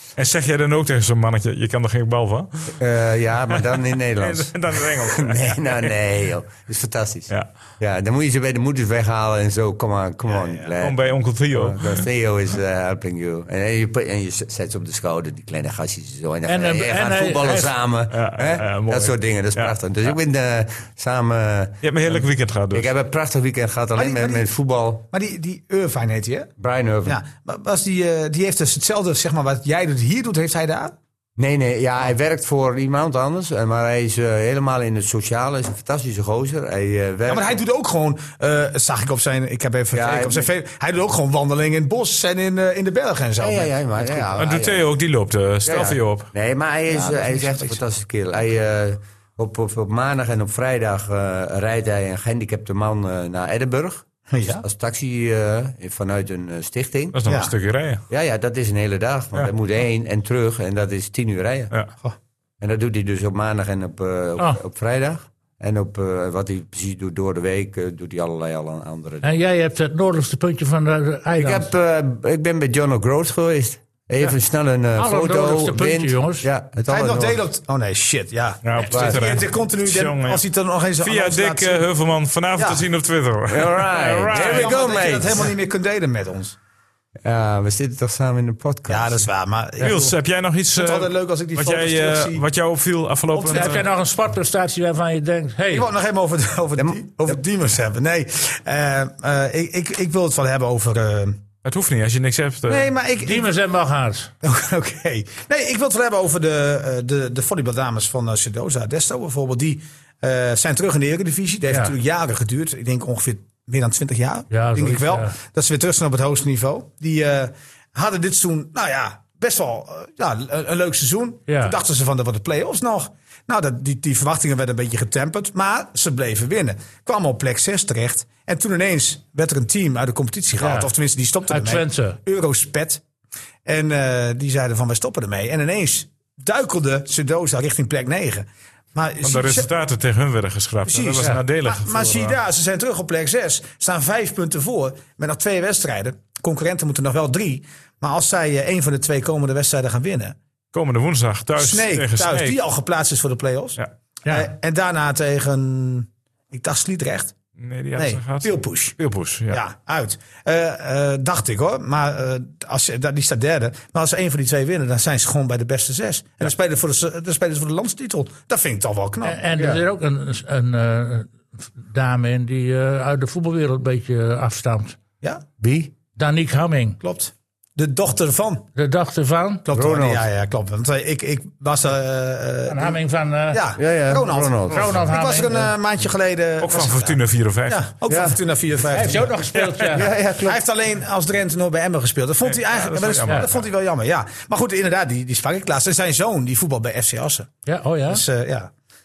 En zeg jij dan ook tegen zo'n mannetje, je kan er geen bal van? Eh, ja, maar dan in Nederlands. En dan in het Engels. Nee, nou nee, joh. Dat is fantastisch. Ja. Ja, dan moet je ze bij de moeders weghalen en zo. Come on, come on. lad. Kom bij onkel Theo. Uh, Theo is eh, helping you. En, eh, je, put- en je zet zet ze op de schouder, die kleine gastjes zo. En dan En, gaan- eh, je en gaan hij- voetballen hij- samen. Ja, hè? ja, ja, mooi. dat soort dingen, dat is Ja, prachtig. Dus ik ben eh, samen... Je hebt een heerlijk weekend gehad dus. Ik heb een prachtig weekend gehad, alleen Maar die- met, maar die- met voetbal. Maar die, die Irvine heet hij, hè? Brian Irvin. Ja, maar was die, eh, die heeft dus hetzelfde, zeg maar, wat jij doet, hier doet, heeft hij daar? Nee, nee, ja, hij werkt voor iemand anders. eh, Maar hij is eh, helemaal in het sociale. Hij is een fantastische gozer. Hij, eh, werkt... Ja, maar hij doet ook gewoon, eh, dat zag ik op zijn, ik heb even Ja, gekeken op zijn hij- fe- Hij doet ook gewoon wandelingen in het bos en in, eh, in de bergen en zo. Ja, ja, ja, maar, ja, ja, En hij- Ah, doet Theo ook, die loopt eh straf Ja, ja. je op. Nee, maar hij is, eh, dat is hij is niet echt een zoiets. fantastische kerel. Hij, eh, op, op, op maandag en op vrijdag eh, rijdt hij een gehandicapte man eh, naar Edinburgh. Dus Ja. Als taxi eh, vanuit een eh, stichting. Dat is nog Ja. een stukje rijden. Ja, ja, dat is een hele dag. Want Ja. hij moet heen en terug en dat is tien uur rijden. Ja. En dat doet hij dus op maandag en op, eh, op, Ah. op vrijdag. En op, eh, wat hij precies doet door de week, eh, doet hij allerlei alle andere dingen. En jij hebt het noordelijkste puntje van de- de Ik, eiland. heb, eh, ik ben bij John O'Groats geweest. Even snel een eh, foto. Allernodigste puntje, wind. jongens. Ja, het Hij heeft nog allernodigste. delen op... Oh nee, shit, ja. Ja, op Twitter, hè. Het is continu, dan- Jongen. als hij het er nog eens... Via anders laat Dick zien. eh, Heuvelman, vanavond Ja. te zien op Twitter. All right. Alright. There we Jammer go, dat je dat mate. helemaal niet meer kunt delen met ons. Ja, we zitten toch samen in de podcast. Ja, dat is waar, maar... Niels, heb jij nog iets het eh, altijd leuk als ik die wat, foto's jij, eh, terugzie. wat jou opviel Op afgelopen Twitter. Heb jij nog een sportprestatie waarvan je denkt... Ik wil Hey, het nog even over, de- over, die- over Diemers hebben. Nee, eh, eh, ik, ik, ik wil het wel hebben over... eh, Het hoeft niet als je niks hebt. eh. nee, maar ik... ik- Diemers en Malgaard. Oké. Nee, ik wil het wel hebben over de, eh, de, de volleybaldames van eh, Sedoza Desto bijvoorbeeld. Die eh, zijn terug in de Eredivisie. Die heeft Ja. natuurlijk jaren geduurd. Ik denk ongeveer meer dan 20 jaar. Ja, denk zoiets, ik wel. ja. Dat ze weer terug zijn op het hoogste niveau. Die eh, hadden dit seizoen, nou ja, best wel eh, ja, een, een leuk seizoen. Ja. Toen dachten ze van, er worden play-offs nog. Nou, dat, die, die verwachtingen werden een beetje getemperd. Maar ze bleven winnen. Kwamen op plek 6 terecht. En toen ineens werd er een team uit de competitie gehaald. Ja. Of tenminste, die stopte Uit ermee. Twente. Eurospet. En eh, die zeiden van, wij stoppen ermee. En ineens duikelde Sedoza richting plek 9. Maar Want zie- de resultaten tegen hun werden geschrapt. Precies, dat was ja. nadelig. Maar, maar voor, zie eh, daar, ze zijn terug op plek 6. Staan vijf punten voor. Met nog twee wedstrijden. Concurrenten moeten nog wel drie. Maar als zij eh, één van de twee komende wedstrijden gaan winnen. Komende woensdag thuis Snake tegen thuis, Snake. die al geplaatst is voor de play-offs. Ja. Ja. Eh, en daarna tegen, ik dacht Sliedrecht. Nee, die had Nee, ze gehad. Pilpush. Pilpoes, ja. Ja, uit. Eh, eh, dacht ik hoor. Maar eh, als, ze- dat- die staat derde. Maar als ze één van die twee winnen, dan zijn ze gewoon bij de beste zes. En dan spelen, ze voor de, se- dan spelen ze voor de landstitel. Dat vind ik toch wel Eh, knap. En, en er zit ook een, een eh, dame in die eh, uit de voetbalwereld een beetje afstamt. ja, Wie? Danique Hamming. klopt. De dochter van. De dochter van... Klopt hoor. Ronald. Ja, ja, klopt. Want eh, ik, ik was... eh, eh, Van Hamming van... eh, ja, Ja, ja, Ronald. Ronald. Ronald Ik was er Hamming, een eh, maandje geleden... Ook was van ik daar. Fortuna 54. Ja, ook Ja. van Fortuna Hij 54. heeft ze ook nog gespeeld, ja. Hij heeft alleen als Drenthe nooit bij Emmen gespeeld. Dat vond hij eigenlijk dat dat is wel jammer. dat vond hij wel jammer. Ja. Maar goed, inderdaad, die, die sprak ik laatst. En zijn zoon, die voetbal bij FC Assen. Ja, oh ja. Dus eh, ja.